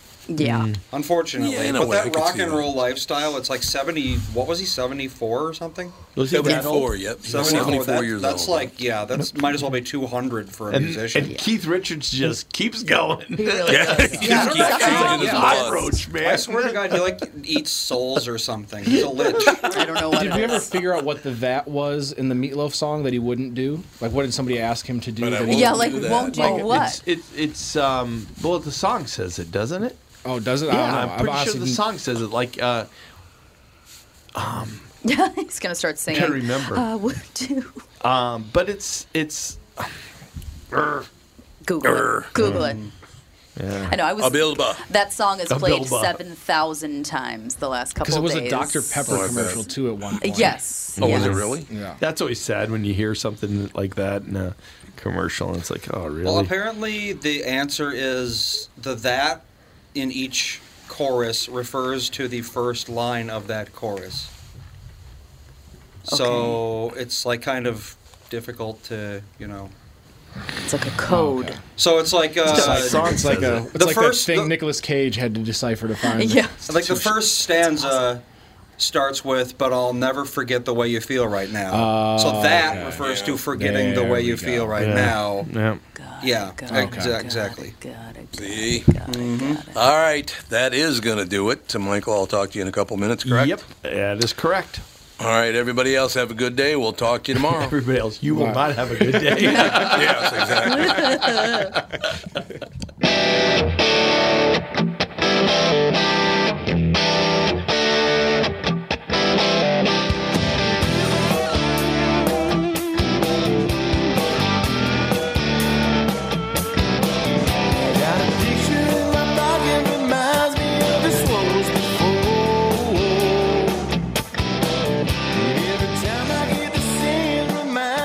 Yeah. Hmm. Mm. Unfortunately, Yeah, in a but way, I that could rock see and that. roll lifestyle. It's like seventy. What was he? Seventy four or something? Was he that 74, old? yep. He was 74, 74 that- years That's old. like yeah. That's might as well be two hundred for a and, musician. and Keith Richards just keeps going. Yeah. Yeah. Keeps Yeah. going. Yeah. Hot roach, man. I swear to God, he like eats souls or something. He's a lich. I don't know Did we ever figure out what the that was in the Meatloaf song that he wouldn't do? Like, what did somebody ask him to do? But I that he won't Yeah, like, do that. won't do what? It's, it, it's um. Well, the song says it, doesn't it? Oh, does it? I Yeah, don't know. I've am pretty sure honestly the been- song says it. Like, uh, He's gonna start singing. Can't remember. I would do. um, but it's it's. Google Google it. Google it. I know. I was. Abilba. That song is played Abilba. seven thousand times the last couple Because it was days. a Dr. Pepper commercial too at one point. Yes. Oh, yes. Yeah. That's always sad when you hear something like that in a commercial, and it's like, oh, really? Well, apparently the answer is the that in each chorus refers to the first line of that chorus. So it's like kind of difficult to, you know. It's like a code. So it's like uh, it's like, it's like a, it's the like first that thing Nicolas Cage had to decipher to find. yeah. Like the first stanza starts with, but I'll never forget the way you feel right now. so Oh, that okay. refers to forgetting the There way we you go. feel right Yeah. now. Yeah. yeah, got exa- it, exactly. Mm-hmm. See? All right. That is going to do it. To Michael, I'll talk to you in a couple minutes, correct? Yep. That is correct. All right. Everybody else, have a good day. We'll talk to you tomorrow. Everybody else, you will not have a good day. yes, exactly.